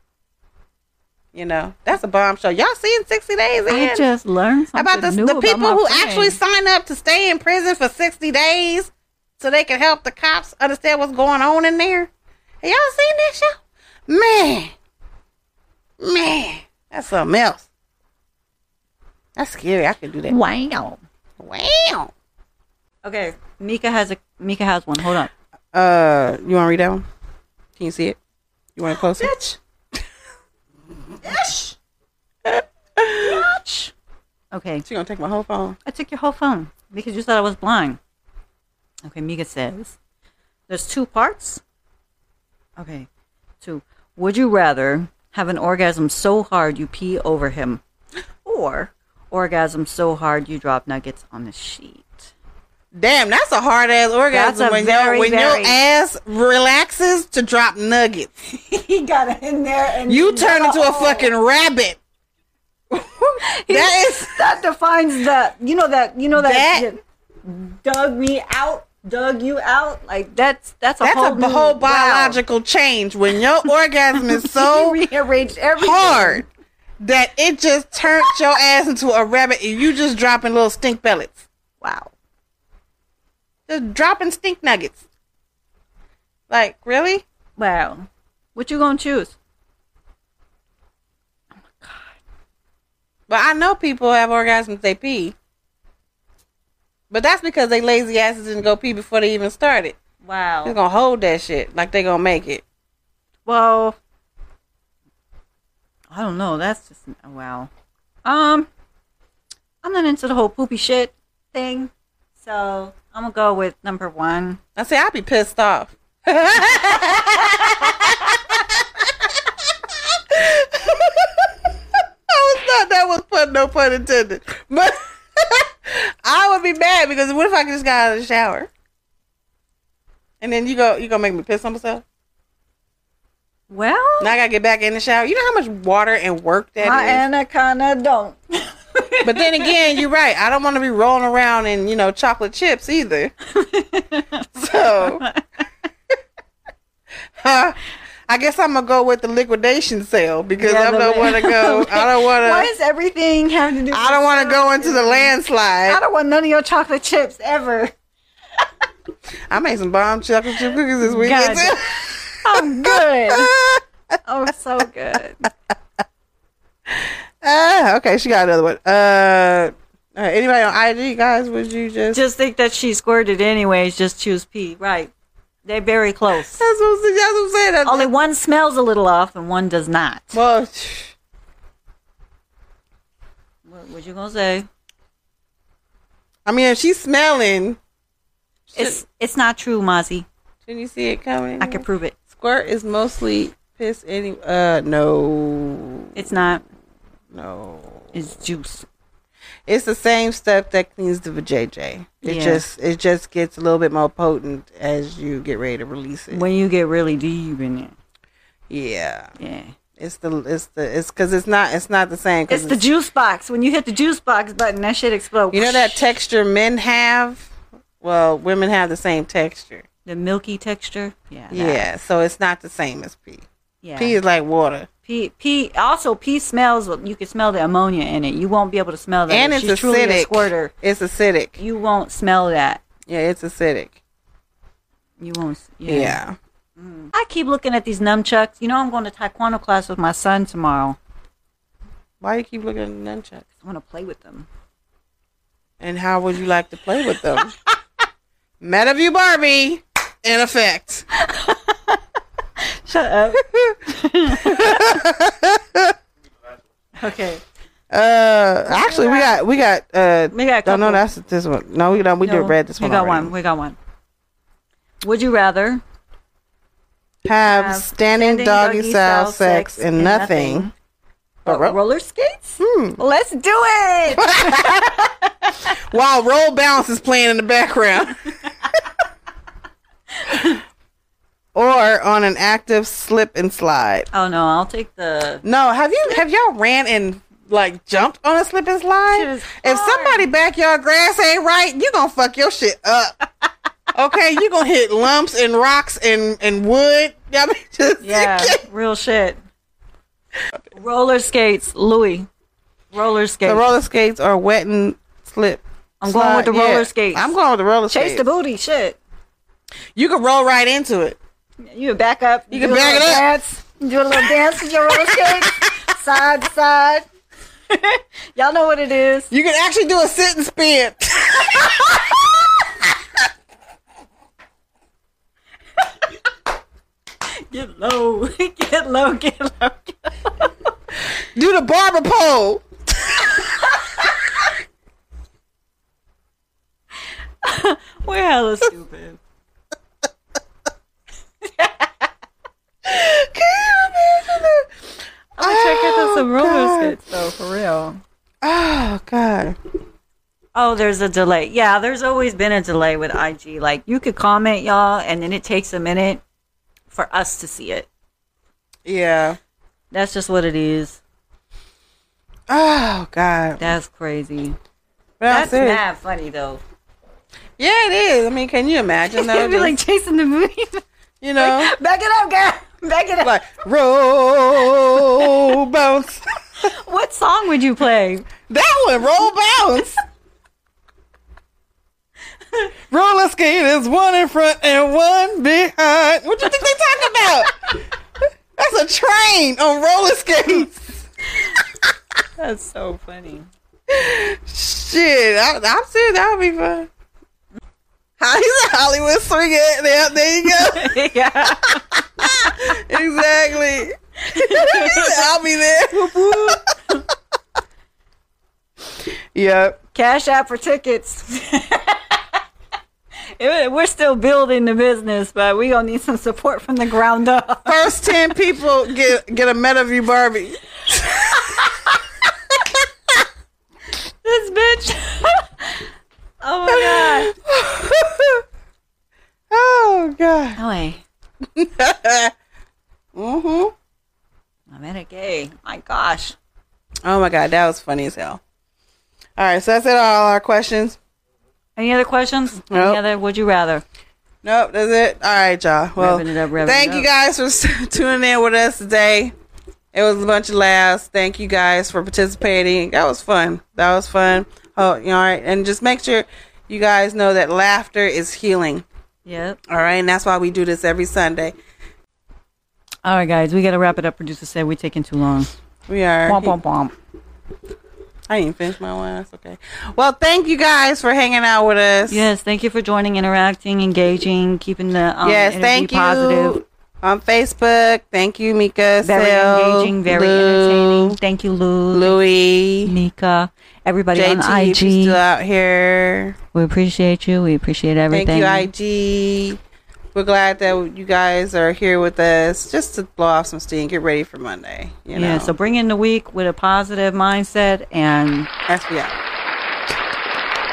You know, that's a bomb show. Y'all seen sixty days in? I just learned How something about this, new the people my who friend. actually sign up to stay in prison for 60 days so they can help the cops understand what's going on in there? Have y'all seen that show? Man. Man. That's something else. That's scary. I could do that. Wow. Wow. Okay, Mika has a Mika has one. Hold on. Uh, you want to read that one? Can you see it? You You want it closer? Bitch. Bitch. Bitch. Okay, She gonna take my whole phone. I took your whole phone because you thought I was blind. Okay, Mika says, there's two parts. Okay, two. Would you rather have an orgasm so hard you pee over him or orgasm so hard you drop nuggets on the sheet? Damn, that's a hard ass orgasm That's a when, very, your, when very- your ass relaxes to drop nuggets. He got it in there and You turn into a fucking rabbit. that is that defines the you know that you know That- that, dug me out dug you out like that's that's a that's whole, a new- whole wow. biological change when your orgasm is so he rearranged everything hard that it just turns your ass into a rabbit and you just dropping little stink pellets. wow Just dropping stink nuggets. Like, really? wow what you gonna choose But I know people have orgasms they pee. But that's because they lazy asses didn't go pee before they even started. They're wow gonna hold that shit like they gonna make it. well i don't know that's just wow um i'm not into the whole poopy shit thing so i'm gonna go with number one I say I'd be pissed off. I was not that was pun no pun intended. But I would be mad because what if I just got out of the shower? And then you go you gonna make me piss on myself? well Now I gotta get back in the shower. You know how much water and work that is. my anaconda don't But then again, you're right. I don't want to be rolling around in, you know, chocolate chips either. so, Huh? I guess I'm gonna go with the liquidation sale because Yeah, I the don't li- want to go. I don't Why want to. does everything have to do? I don't want to go into the I landslide. don't want none of your chocolate chips ever. I made some bomb chocolate chip cookies this weekend. God. I'm good. I'm so good. Ah, okay, she got another one. Uh, all right, anybody on IG, guys? Would you just? Just think that she squirted anyways. Just choose P. Right. They're very close. that's, what, I'm- that's what I'm saying. That's- Only one smells a little off and one does not. well, What what you gonna say? I mean, if she's smelling, It's it's not true, Mozzie. Can you see it coming? I can prove it. Squirt is mostly piss any uh no. It's not. no. It's juice. It's the same stuff that cleans the vajayjay. It Yeah. just it just gets a little bit more potent as you get ready to release it. When you get really deep in it. yeah. Yeah. It's the it's the it's cuz it's not it's not the same 'cause It's the juice box. When you hit the juice box button, that shit explodes. You know that texture men have? Well, women have the same texture. the milky texture. Yeah. that. Yeah, so it's not the same as pee. Yeah. Pee is like water. Pee, pee. Also, pee smells. You can smell the ammonia in it. You won't be able to smell that. and If it's she's truly a acidic. squirter. It's acidic. You won't smell that. Yeah, it's acidic. You won't. s- Yeah. I keep looking at these nunchucks. You know, I'm going to taekwondo class with my son tomorrow. Why you keep looking at nunchucks? I want to play with them. And how would you like to play with them? Metaview Barbie, in effect. Shut up. okay. Uh, actually, we got we got uh. We got a No, no, couple. that's this one. No, we don't. We No, did read this one. We got already. one. We got one. Would you rather Have, have standing, doggy style sex and nothing, but Ro- ro- roller skates? Hmm. Let's do it. while roll bounce is playing in the background, or on an active slip and slide. oh no, I'll take the No, have you have y'all ran and like jumped on a slip and slide? Shit is if hard. somebody backyard grass ain't right, you gonna fuck your shit up. okay, you gonna hit lumps and rocks and and wood. I mean, just Yeah, real shit. Roller skates, Louis. Roller skates. the roller skates are wet and slip. I'm going with the slide. roller Yeah, skates. I'm going with the roller Chase skates. the booty, shit. you can roll right into it. You can back up. You can back it up. Dance, do a little dance with your roller skates, side to side. Y'all know what it is. You can actually do a sit and spin. Get low. Get low. Get low. Get low. Do the barber pole. We're hella stupid. Can you imagine that? I'm gonna check out Oh, some roller God. skates though, for real. Oh God. Oh, there's a delay. Yeah, there's always been a delay with IG. Like you could comment, y'all, and then it takes a minute for us to see it. Yeah. That's just what it is. Oh God. That's crazy. But I'm That's serious. mad funny though. Yeah, it is. I mean, can you imagine though? It'd be Just, like chasing the movie. you know, Back it up, girl. Back it up. like roll bounce. What song would you play? That one, roll bounce. Roller skaters, one in front and one behind. What do you think they talking about? That's a train on roller skates. That's so funny. Shit, I, I'm serious. That would be fun. How he's a Hollywood swing it. There, there you go. yeah. exactly. He said, I'll be there. Whoop, whoop. yep. Cash app for tickets. It- We're still building the business, but we gonna need some support from the ground up. First ten people get get a MetaView Barbie. This bitch. oh my god. oh god. No way. mhm. I'm in a gay. My gosh. Oh my god, that was funny as hell. All right, so that's it. All our questions. Any other questions? Any Nope. other? Would you rather? Nope, that's it. All right, y'all. Well, Wrapping it up, wrapping thank it you up. guys for s- tuning in with us today. It was a bunch of laughs. Thank you guys for participating. That was fun. That was fun. Oh, you know, all right. And just make sure you guys know that laughter is healing. Yep. All right, and that's why we do this every Sunday. All right, guys. We gotta wrap it up. Producer said we're taking too long. We are. Womp womp womp. I didn't finish my one. That's okay. Well, thank you guys for hanging out with us. Yes, thank you for joining, interacting, engaging, keeping the um, yes, energy thank you. positive, On Facebook, thank you, Mika. very Sil, engaging, very Lou, entertaining. Thank you, Lou, Louie, Nika, everybody JT, if you're still on IG. out here. We appreciate you. We appreciate everything. uh, Thank you, IG. We're glad that you guys are here with us just to blow off some steam, get ready for Monday. You know, yeah, so bring in the week with a positive mindset and that's we out.